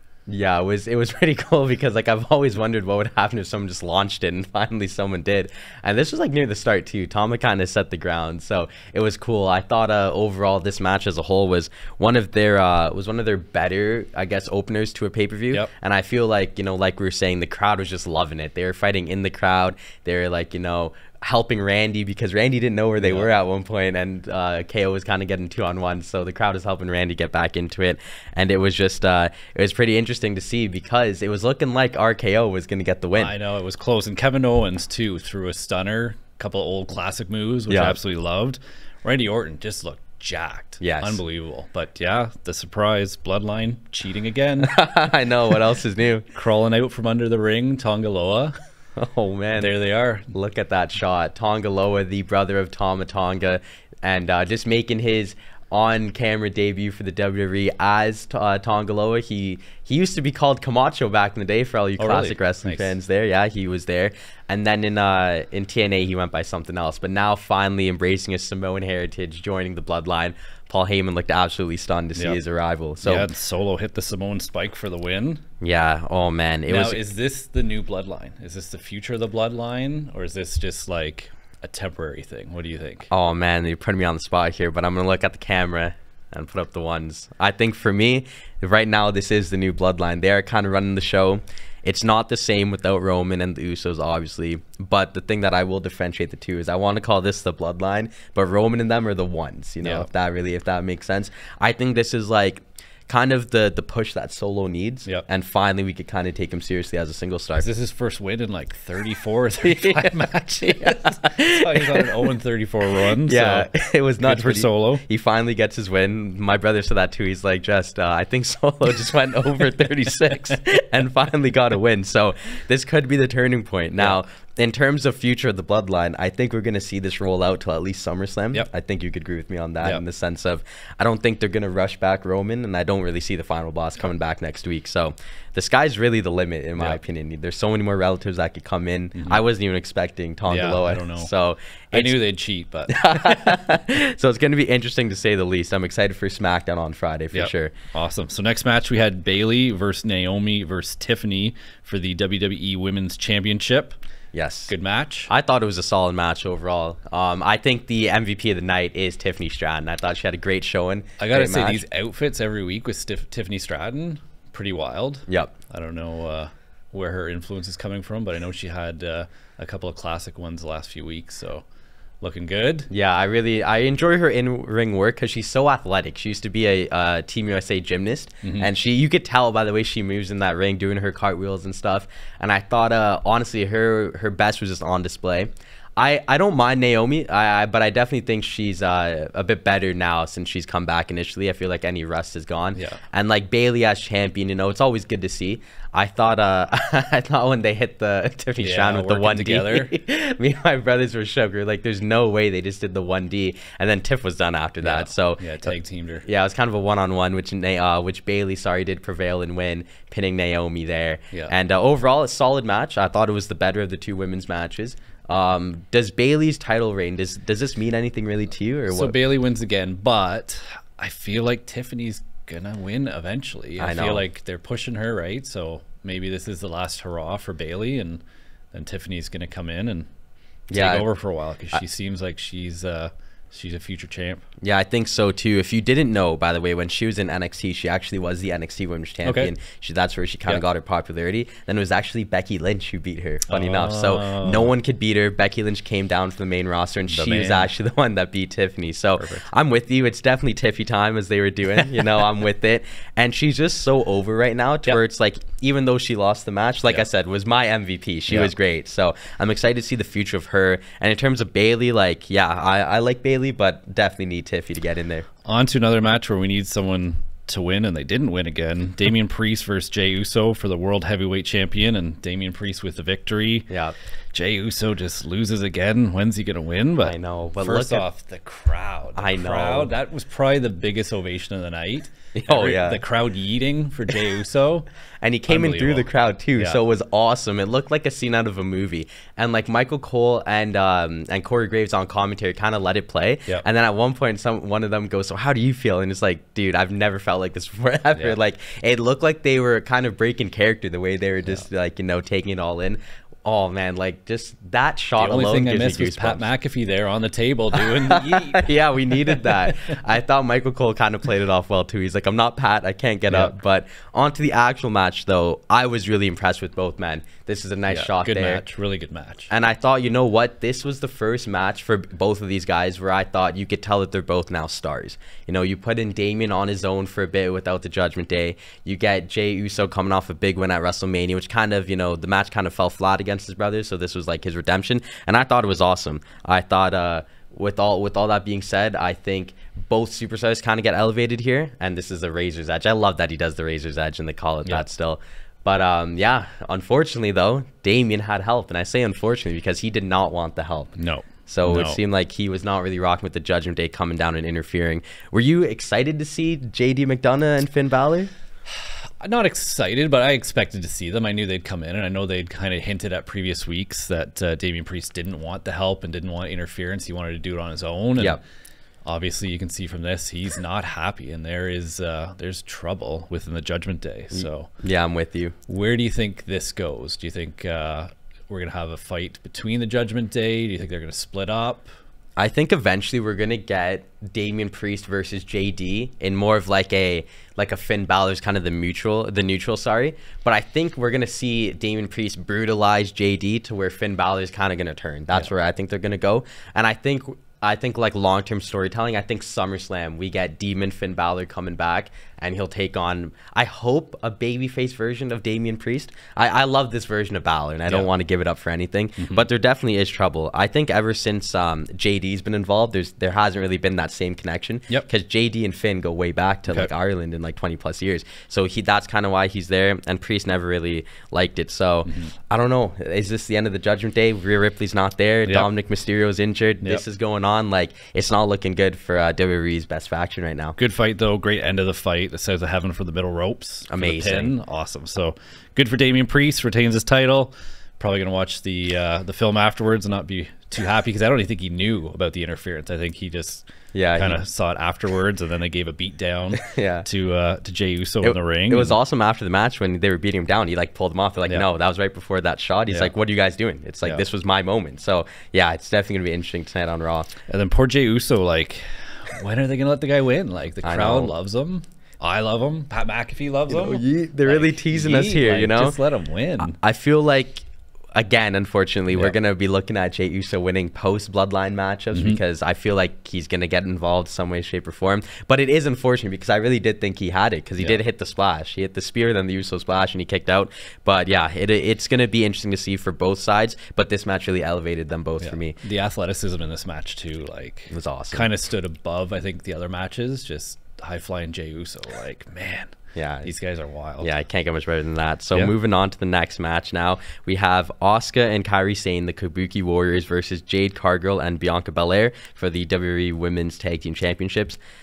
Yeah, it was it was pretty cool because like I've always wondered what would happen if someone just launched it and finally someone did. And this was like near the start too. Tama kind of set the ground, so it was cool. I thought uh, overall this match as a whole was one of their uh, was one of their better I guess openers to a pay per view. Yep. And I feel like you know like we were saying, the crowd was just loving it. They were fighting in the crowd. They were like you know helping Randy because Randy didn't know where they yeah. were at one point, and uh, KO was kind of getting two on one. So the crowd is helping Randy get back into it, and it was just uh, it was pretty interesting to see because it was looking like RKO was going to get the win. I know it was close, and Kevin Owens too threw a stunner, a couple old classic moves, which yeah. I absolutely loved. Randy Orton just looked jacked. Yes. Unbelievable. But yeah, the surprise bloodline cheating again. I know. What else is new? Crawling out from under the ring, Tonga Loa. Oh man, there they are. Look at that shot. Tonga Loa, the brother of Tama Tonga, and uh, just making his on-camera debut for the WWE as uh, Tonga Loa. He he used to be called Camacho back in the day for all you oh, classic really? wrestling nice. fans there. Yeah, he was there. And then in uh in TNA he went by something else. But now finally embracing his Samoan heritage, joining the bloodline. Paul Heyman looked absolutely stunned to see yep. his arrival. So yeah, Solo hit the Samoan spike for the win. Yeah. Oh man, it now, was. Is this the new bloodline? Is this the future of the bloodline, or is this just like a temporary thing? What do you think? Oh man, you're putting me on the spot here, but I'm gonna look at the camera and put up the ones. I think for me, right now, this is the new bloodline. They are kind of running the show. It's not the same without Roman and the Usos, obviously. But the thing that I will differentiate the two is I want to call this the bloodline, but Roman and them are the ones. You know, yeah. if that really, if that makes sense. I think this is like kind of the the push that Solo needs. Yep. And finally, we could kind of take him seriously as a single star. This Is this his first win in like 34 or 35 matches? Yeah. so he's on an 0 34 run. Yeah, so it was nuts for Solo. He, he, finally gets his win. My brother said that too. He's like, just uh, I think Solo just went over 36 and finally got a win. So this could be the turning point. Now, in terms of future of the bloodline, I think we're going to see this roll out till at least SummerSlam. Yep. I think you could agree with me on that Yep. in the sense of I don't think they're going to rush back Roman, and I don't really see the final boss coming back next week. So the sky's really the limit, in my Yep. opinion. There's so many more relatives that could come in. I wasn't even expecting Tonga Mm-hmm. Yeah, Loa. I don't know. So I knew they'd cheat, but so it's going to be interesting to say the least. I'm excited for SmackDown on Friday for sure. Awesome. So next match we had Bayley versus Naomi versus Tiffany for the WWE Women's Championship. Yes. Good match. I thought it was a solid match overall. Um, I think the MVP of the night is Tiffany Stratton. I thought she had a great showing. I gotta say match. these outfits every week with Stif- Tiffany Stratton, pretty wild. Yep. I don't know uh, where her influence is coming from, but I know she had uh, a couple of classic ones the last few weeks. So looking good. Yeah, I really I enjoy her in ring work because she's so athletic. She used to be a uh, Team USA gymnast, Mm-hmm. and she you could tell by the way she moves in that ring, doing her cartwheels and stuff. And I thought, uh, honestly, her her best was just on display. I, I don't mind Naomi, I, I but I definitely think she's uh, a bit better now since she's come back initially. I feel like any rust is gone. Yeah. And like Bayley as champion, you know, it's always good to see. I thought uh I thought when they hit the Tiffany Yeah, Stratton with the one together. D, me and my brothers were shook. We were like, "There's no way they just did the one D," and then Tiff was done after Yeah. that. So yeah, tag teamed her. yeah, it was kind of a one-on-one, which Na- uh, which Bayley sorry did prevail and win, pinning Naomi there. Yeah. And uh, overall, a solid match. I thought it was the better of the two women's matches. Um, does Bayley's title reign does does this mean anything really to you or So what? Bayley wins again, but I feel like Tiffany's gonna win eventually. I, I know. feel like they're pushing her right, so maybe this is the last hurrah for Bayley, and then Tiffany's gonna come in and take Yeah, over for a while because she seems like she's uh she's a future champ. Yeah, I think so too. If you didn't know, by the way, when she was in NXT, she actually was the NXT Women's Champion. She that's where she kind of Yeah. got her popularity. Then it was actually Becky Lynch who beat her. Funny enough, so Oh. no one could beat her. Becky Lynch came down from the main roster, and The she was actually the one that beat Tiffany. So Perfect. I'm with you. It's definitely Tiffy time as they were doing. You know, I'm with it. And she's just so over right now to Yep. where it's like, even though she lost the match, like I said, was my MVP. She Yeah. was great. So I'm excited to see the future of her. And in terms of Bayley, like, yeah, I, I like Bayley, but definitely need Tiffy to get in there. On to another match where we need someone to win, and they didn't win again. Damian Priest versus Jey Uso for the World Heavyweight Champion, and Damian Priest with the victory. Yeah. Jey Uso just loses again. When's he gonna win? But I know, but first look at- off, the crowd. The I know. crowd, that was probably the biggest ovation of the night. Oh, yeah. the crowd yeeting for Jey Uso. And he came in through the crowd too, Yeah. so it was awesome. It looked like a scene out of a movie. And like Michael Cole and um, and Corey Graves on commentary kind of let it play. Yep. And then at one point, some one of them goes, "So how do you feel?" And it's like, dude, I've never felt like this before ever. Yeah. Like it looked like they were kind of breaking character the way they were just like you know taking it all in. Oh man, like just that shot The only alone thing I missed was Pat. McAfee there on the table doing the yeah, we needed that. I thought Michael Cole kind of played it off well too. He's like, I'm not Pat, I can't get Yeah. up. But on to the actual match though, I was really impressed with both men. This is a nice Yeah, shot good there. match, really good match. And I thought, you know what? This was the first match for both of these guys where I thought you could tell that they're both now stars. You know, you put in Damian on his own for a bit without the Judgment Day. You get Jey Uso coming off a big win at WrestleMania, which kind of, you know, the match kind of fell flat against his brothers. So this was like his redemption. And I thought it was awesome. I thought, uh, with all with all that being said, I think both superstars kind of get elevated here, and this is a Razor's Edge. I love that he does the Razor's Edge, and they call it Yeah. that still. But um, yeah, unfortunately though, Damian had help, and I say unfortunately because he did not want the help. no. So no. it seemed like he was not really rocking with the Judgment Day coming down and interfering. Were you excited to see JD McDonagh and Finn Balor? I'm not excited, but I expected to see them. I knew they'd come in, and I know they'd kind of hinted at previous weeks that uh, Damian Priest didn't want the help and didn't want interference. He wanted to do it on his own. And Yep. obviously, you can see from this he's not happy, and there is uh, there's trouble within the Judgment Day. So, Yeah, I'm with you. where do you think this goes? Do you think uh, we're gonna have a fight between the Judgment Day? Do you think they're gonna split up? I think eventually we're gonna get Damian Priest versus JD in more of like a like a Finn Balor's kind of the mutual the neutral, sorry. But I think we're gonna see Damian Priest brutalize JD to where Finn Balor's kind of gonna turn. That's Yeah. where I think they're gonna go. And I think I think like long term storytelling, I think SummerSlam we get Demon Finn Balor coming back and he'll take on, I hope, a babyface version of Damian Priest. I, I love this version of Balor, and I don't want to give it up for anything, mm-hmm. but there definitely is trouble. I think ever since um, JD's been involved, there's there hasn't really been that same connection. Yep. Because JD and Finn go way back to okay. like Ireland in like 20 plus years, so he that's kind of why he's there, and Priest never really liked it. So mm-hmm. I don't know. Is this the end of the Judgment Day? Rhea Ripley's not there. Yep. Dominik Mysterio's injured. Yep. This is going on. Like it's not looking good for uh, WWE's best faction right now. Good fight though. Great end of the fight. The South of Heaven for the middle ropes. Amazing. Awesome. So good for Damian Priest. Retains his title. Probably gonna watch the uh, the film afterwards and not be too happy because I don't even think he knew about the interference. I think he just yeah kind of saw it afterwards and then they gave a beat down yeah to uh to Jey Uso it, in the ring. It was awesome after the match when they were beating him down. He like pulled them off. They're like, yeah. no, that was right before that shot. He's yeah. like, what are you guys doing? It's like yeah. this was my moment. So yeah, it's definitely gonna be interesting tonight on Raw. And then poor Jey Uso, like, when are they gonna let the guy win? Like the crowd loves him. I love him. Pat McAfee loves you him. Know, they're like, really teasing us here, like, you know. Just let them win. I feel like again, unfortunately, we're gonna be looking at Jey Uso winning post Bloodline matchups mm-hmm. because I feel like he's gonna get involved some way, shape, or form. But it is unfortunate because I really did think he had it because he yeah. did hit the splash. He hit the spear, then the Uso splash, and he kicked out. But yeah, it, it's gonna be interesting to see for both sides. But this match really elevated them both yeah. for me. The athleticism in this match too, like, it was awesome. Kind of stood above, I think, the other matches. Just high flying Jey Uso, like man. Yeah, these guys are wild. Yeah, I can't get much better than that. So yeah. moving on to the next match now, we have Asuka and Kairi Sane, the Kabuki Warriors, versus Jade Cargill and Bianca Belair for the WWE Women's Tag Team Championships.